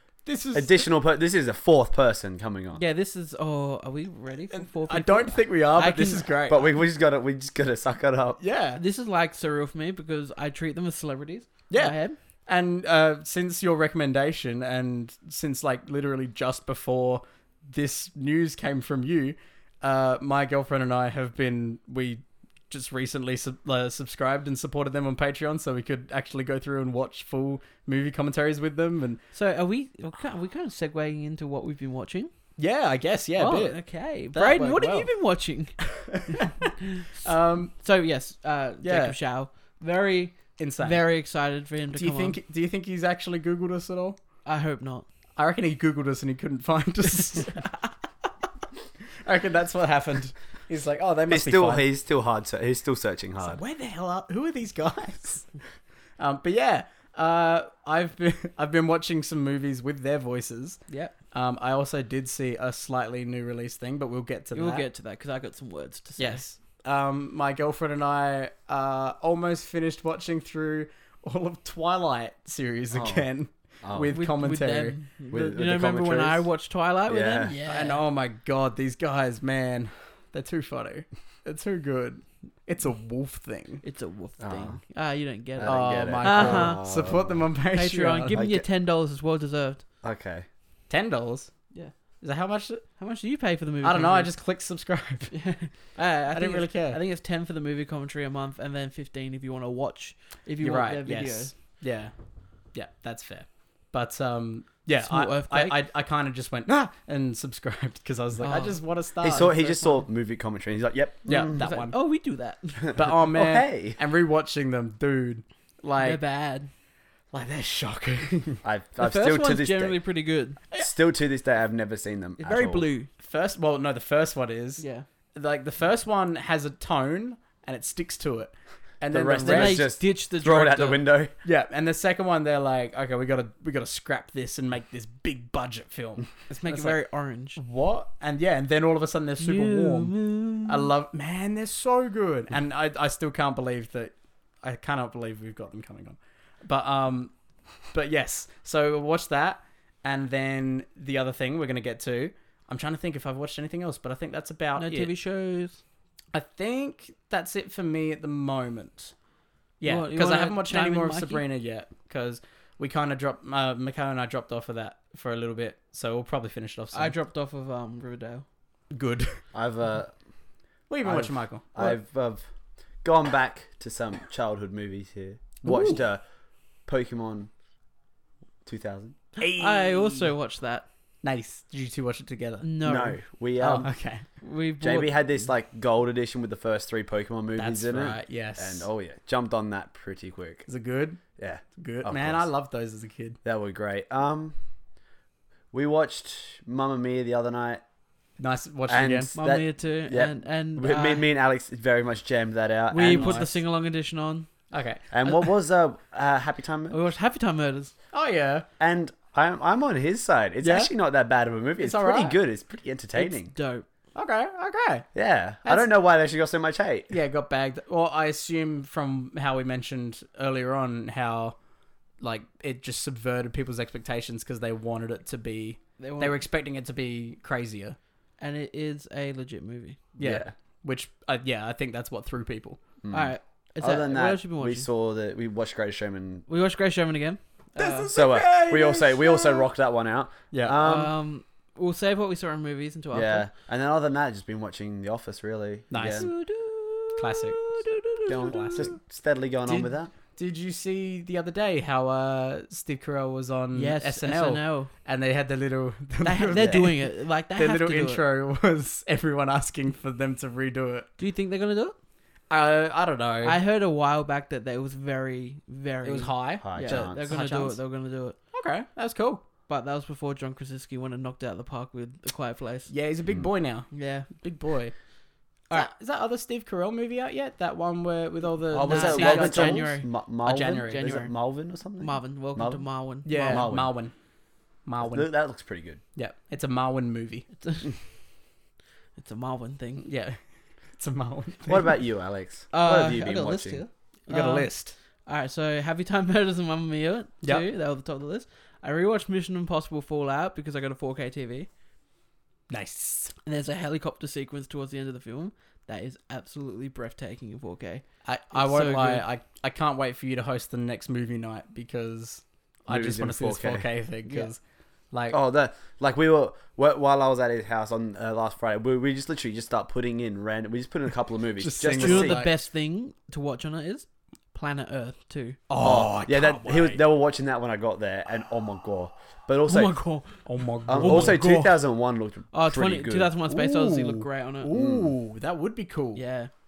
this is. additional. Per- this is a fourth person coming on. yeah, this is. Oh, are we ready for four? I people? don't think we are, I but this can- is great. But we, we just gotta we just gotta suck it up. yeah, This is like surreal for me because I treat them as celebrities. in Yeah. my head. and uh, since your recommendation, and since like literally just before this news came from you, uh, my girlfriend and I have been we just recently sub- uh, subscribed and supported them on Patreon, so we could actually go through and watch full movie commentaries with them. And So are we? Are we kind of segueing into what we've been watching? yeah, I guess yeah, a oh, bit. okay. That Braden, worked what have well. you been watching? Um, So yes, uh, Yeah. Jacob Shaw. Very, insane. very excited for him to do you come think? Do you think he's actually googled us at all? on. I hope not. I reckon he googled us and he couldn't find us. I reckon that's what happened. He's like, oh, they must He's be still fine. he's still hard. se- He's still searching It's hard. like, where the hell are? Who are these guys? um, but yeah, uh, I've been I've been watching some movies with their voices. Yep. Um, I also did see a slightly new release thing, but we'll get to We'll that. get to that because I got some words to say. yes. Um, my girlfriend and I uh, almost finished watching through all of Twilight series Oh. again Oh. with, commentary. them. With- The- with the you know, remember when I commentaries? watched Twilight with Yeah. them? Yeah. And oh my god, these guys, man, they're too funny. They're too good. It's a wolf thing. It's a wolf Oh. thing. Ah, you don't get I it. don't Oh get it. my Uh-huh. god! Support them on Patreon. Patreon, give I them your get- ten dollars. It's well deserved. Oh, Okay. ten dollars. Yeah. Is that how much? How much do you pay for the movie? I don't know. I commentary? just clicked subscribe. Uh, I, I, think didn't really it's- care. I think it's ten for the movie commentary a month, and then fifteen if you want to watch. If you You're want right. their videos. Yes. Yeah. Yeah. That's fair. But um, yeah, Small I, earthquake. I I, I kind of just went ah and subscribed because I was like, I Oh. just want to start. He saw. It's He so just fun. saw movie commentary. and He's like, "Yep, Yeah, mm, that It's like, one. oh, we do that. But oh Oh, man, hey, and rewatching them, dude, They're like bad. like they're shocking. I've, The I've first still one's to this generally day, pretty good. still to this day, I've never seen them. It's at very all. blue. first, well, no, the first one is Yeah. like the first one has a tone and it sticks to it, and The then rest the of Then it's they rest just ditch the Throw it out director. the window. Yeah, and the second one, they're like, okay, we gotta we gotta scrap this and make this big budget film. Let's make it It's very orange. what? And yeah, and then all of a sudden they're super You warm. move. I love, man, they're so good, and I I still can't believe that I cannot believe we've got them coming on, but um, but yes, so watch that, and then the other thing we're gonna get to. I'm trying to think if I've watched anything else, but I think that's about no it. TV shows. I think that's it for me at the moment. Yeah, What, you because I wanna haven't watched dive any in, more of Mikey? Sabrina yet. Because we kind of dropped, uh, Mikhail and I dropped off of that for a little bit, so we'll probably finish it off. Soon. I dropped off of um Riverdale. good. I've uh, what have you been I've- watching, Michael? I've, i gone back to some childhood movies here. Watched uh, Pokemon 2000. I also watched that. nice. Did you two watch it together? No, we Oh, um, okay. we bought JB had this like gold edition with the first three Pokemon movies That's in right. it, Yes. and oh yeah, jumped on that pretty quick. Is it good? Yeah, Good. Of Man, course. I loved those as a kid. that were great. Um, we watched Mamma Mia the other night, Nice. Watch it and again. Mamma that- Mia too, yeah. and and we- me, uh, me and Alex very much jammed that out. we and, put the Nice. sing along edition on. Okay. and what was uh, uh Happy Time? We watched Happy Time Murders. Oh yeah. And I'm I'm on his side. It's Yeah? actually not that bad of a movie. It's It's, pretty alright. good. It's pretty It's entertaining. dope. Okay. Okay. Yeah, I That's- don't know why they actually got so much hate. Yeah, it got bagged. Well, I assume from how we mentioned earlier on how like it just subverted people's expectations because they wanted it to be They, they want- were expecting it to be crazier. and it is a legit movie. Yeah. Which uh, yeah, I think that's what threw people. Mm. All right. Is Other that- than what that, else you been we watching? saw that we watched Greatest Showman. We watched Grey Showman again. Uh, So uh, we also we also rocked that one out. Yeah. Um, um, we'll save what we saw in movies until yeah, and then other than that, just been watching The Office really. Nice. Yeah. after. Classic. Going- Classic. just steadily going on Did- with that. Did you see the other day how uh, Steve Carell was on Yes, SNL, SNL. and they had the little the They, little, they're Yeah. doing it. Like they their have little to do it. intro was everyone asking for them to redo it. Do you think they're gonna do it? Uh, I don't know. I heard a while back that it was very, very. it was high. High Yeah, chance. they're High gonna do chance. it. They're gonna do it. Okay, that's cool. But that was before John Krasinski went and knocked out the park with A Quiet Place. Yeah, he's a big Mm. boy now. Yeah. Big boy. Hmm. Is, Alright. that, is that other Steve Carell movie out yet? That one where with all the Oh, was Nah, that see, Welcome that's to January. Ma- Malvin? January. Is January. it Malvin or something? Marvin, welcome to Marwin. yeah Marwin. Marwin. Marwin? Marwin. Look, that looks pretty good. Yeah, it's a Marwin movie. It's a Marwin thing. Yeah, it's a Marwin. Thing. What about you, Alex? what have you Uh, I been got a list watching? here. you? Got a Um, list. All right, so Happy Time Murders and Mamma Mia too. Yep. They were the top of the list. I rewatched Mission Impossible Fallout because I got a 4K TV, Nice. and there's a helicopter sequence towards the end of the film that is absolutely breathtaking in 4K. I, I It's won't so lie. good. I, I can't wait for you to host the next movie night because I Movies just want to in see this 4K. 4K thing. Yeah. Because like Oh, the like we were wh- while I was at his house on uh, last Friday. We, we just literally just start putting in random. We just put in a couple of movies Just just, sing Do to you know see. what the Like- best thing to watch on it is? Planet Earth too. oh, I yeah, that can't he was, wait. they were watching that when I got there, and oh my god! But also, oh my god! oh my um, god. also God. 2001 looked Oh, pretty 20, good. 2001 Space Odyssey Ooh. looked great on it. Ooh, Hmm. that would be cool. Yeah.